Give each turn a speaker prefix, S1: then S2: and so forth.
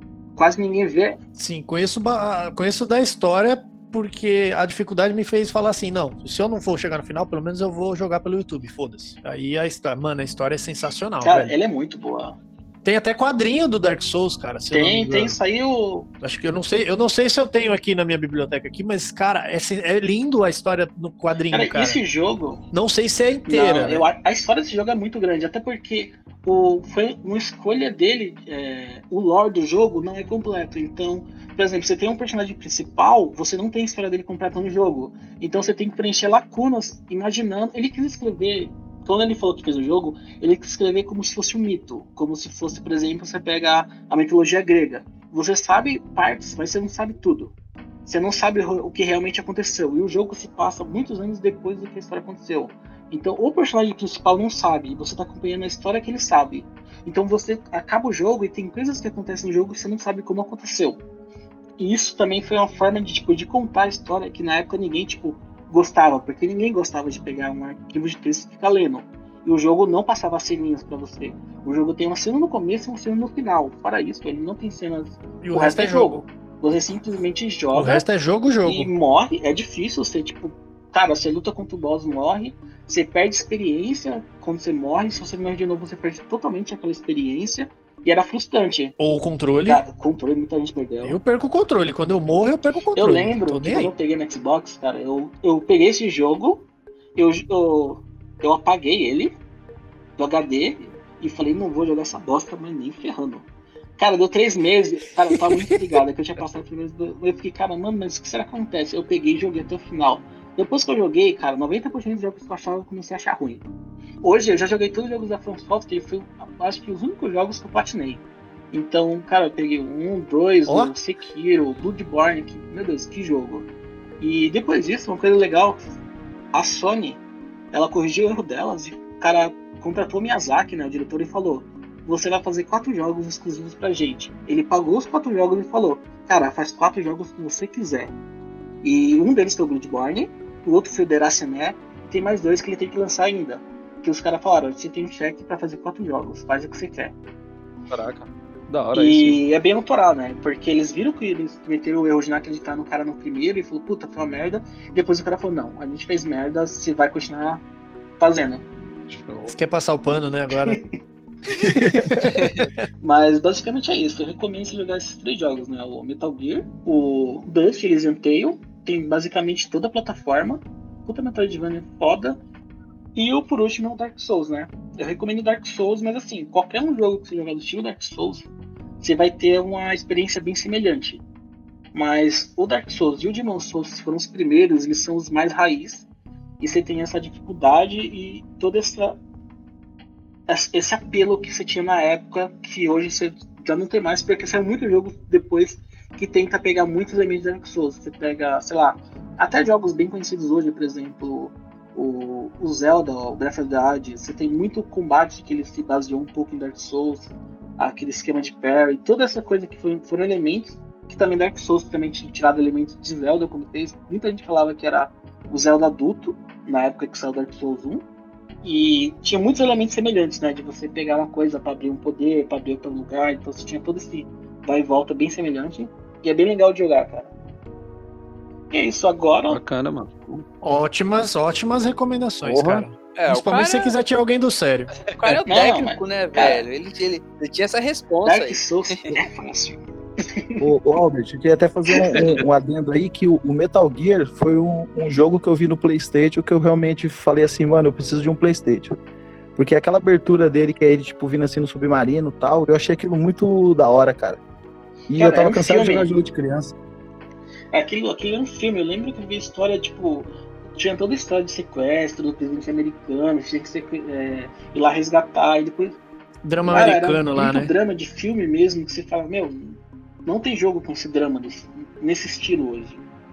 S1: Quase ninguém vê.
S2: Sim, conheço, conheço da história porque a dificuldade me fez falar assim, não, se eu não for chegar no final, pelo menos eu vou jogar pelo YouTube, foda-se. Aí a história, mano, a história é sensacional,
S1: Cara,
S2: velho.
S1: ela é muito boa.
S2: Tem até quadrinho do Dark Souls, cara.
S1: Tem, tem, saiu.
S2: Acho que eu não sei, eu não sei se eu tenho aqui na minha biblioteca aqui, mas cara, é, é lindo a história no quadrinho,
S1: Cara,
S2: cara.
S1: esse jogo.
S2: Não sei se é inteira.
S1: Não,
S2: né?
S1: eu a- a história desse jogo é muito grande, até porque o, foi uma escolha dele. é, o lore do jogo não é completo. Então, por exemplo, você tem um personagem principal, você não tem a história dele completa no jogo. Então você tem que preencher lacunas, imaginando. Ele quis escrever. Quando ele falou que fez o jogo, ele quis escrever como se fosse um mito. Como se fosse, por exemplo, você pega a mitologia grega. Você sabe partes, mas você não sabe tudo. Você não sabe o que realmente aconteceu. E o jogo se passa muitos anos depois do que a história aconteceu. Então o personagem principal não sabe, e você tá acompanhando a história que ele sabe. Então você acaba o jogo e tem coisas que acontecem no jogo que você não sabe como aconteceu. E isso também foi uma forma de, tipo, de contar a história que na época ninguém, tipo, gostava, porque ninguém gostava de pegar um arquivo de texto e ficar lendo. E o jogo não passava ceninhas pra você. O jogo tem uma cena no começo e uma cena no final. Fora isso, ele não tem cenas.
S2: E o, resto é jogo.
S1: Você simplesmente
S2: O
S1: joga
S2: resto é jogo, jogo.
S1: e morre. É difícil você, tipo, cara, você luta contra o boss, morre. Você perde experiência quando você morre. Se você morre de novo, você perde totalmente aquela experiência. E era frustrante.
S2: Ou o controle.
S1: Cara, o controle muita gente perdeu.
S2: Eu perco o controle. Quando eu morro, eu perco o
S1: Eu
S2: controle.
S1: lembro
S2: Tô
S1: que quando eu peguei no Xbox, cara, eu, eu peguei esse jogo, eu, eu, eu apaguei ele do HD e falei, não vou jogar essa bosta, mas nem ferrando. Cara, deu três meses, cara, eu tava muito ligado, que eu tinha passado por meses, eu fiquei, cara, mano, mas o que será que acontece? Eu peguei e joguei até o final. Depois que eu joguei, cara, 90% dos jogos que eu achava eu comecei a achar ruim. Hoje eu já joguei todos os jogos da From Software foi, acho que os únicos jogos que eu platinei. Então, cara, eu peguei um, dois,
S2: Ó.
S1: o Sekiro, Bloodborne, que, meu Deus, que jogo. E depois disso, uma coisa legal, a Sony, ela corrigiu o erro delas e o cara contratou o Miyazaki, né, o diretor, e falou: Você vai fazer quatro jogos exclusivos pra gente. Ele pagou os quatro jogos e falou: Cara, faz quatro jogos que você quiser. E um deles foi o Bloodborne, o outro foi o Deraciné, e tem mais dois que ele tem que lançar ainda. Que os caras falaram: Você tem um cheque pra fazer quatro jogos, faz o que você quer.
S3: Caraca. Da hora isso.
S1: E é bem autoral, né? Porque eles viram que eles cometeram o erro de não acreditar no cara no primeiro e falou, puta, foi uma merda. E depois o cara falou, não, a gente fez merda, você vai continuar fazendo.
S2: Você quer passar o pano, né, agora?
S1: Mas basicamente é isso. Eu recomendo você jogar esses três jogos, né? O Metal Gear, o Dust, Elysian Tale, tem basicamente toda a plataforma. Puta Metroidvania foda. E o por último é o Dark Souls, né? Eu recomendo Dark Souls, mas assim, qualquer um jogo que você jogar do estilo Dark Souls, você vai ter uma experiência bem semelhante. Mas o Dark Souls e o Demon Souls foram os primeiros, eles são os mais raiz. E você tem essa dificuldade e toda essa esse apelo que você tinha na época, que hoje você já não tem mais, porque saiu muito jogo depois que tenta pegar muitos elementos da Dark Souls. Você pega, sei lá, até jogos bem conhecidos hoje, por exemplo, o, o Zelda, o Breath of the Wild, você tem muito combate que ele se baseou um pouco em Dark Souls, aquele esquema de parry, toda essa coisa que foi- foram elementos que também Dark Souls também tinha tirado elementos de Zelda, como fez. Muita gente falava que era o Zelda adulto, na época que saiu Dark Souls 1. E tinha muitos elementos semelhantes, né? De você pegar uma coisa para abrir um poder, para abrir outro lugar. Então você tinha todo esse vai e volta bem semelhante. E é bem legal de jogar, cara. E é isso, agora.
S3: Bacana, mano.
S2: ótimas, ótimas recomendações,
S3: Porra.
S2: cara.
S4: É,
S2: Principalmente se você
S4: cara,
S2: quiser tirar alguém do sério.
S4: o cara é o
S1: Não,
S4: técnico, né,
S1: cara-
S4: velho? Ele, ele, ele tinha essa resposta aí.
S1: Dark Souls é fácil.
S5: Ô, ô, Albert, eu queria até fazer um, um- um adendo aí que o, o Metal Gear foi um, um jogo que eu vi no Playstation que eu realmente falei assim, mano, eu preciso de um Playstation. Porque aquela abertura dele, que é ele, tipo, vindo assim no submarino e tal, eu achei aquilo muito da hora, cara. E
S1: Cara,
S5: eu tava
S1: é um
S5: cansado de
S1: filme.
S5: jogar jogo de criança.
S1: Aquilo, aquilo é um filme. Eu lembro que eu vi a história, tipo. Tinha toda a história de sequestro do presidente americano, tinha que ser, é, ir lá resgatar, e depois
S2: Drama
S1: Cara,
S2: americano
S1: era
S2: lá,
S1: muito
S2: né?
S1: drama de filme mesmo, que você fala, meu, não tem jogo com esse drama desse- nesse estilo hoje.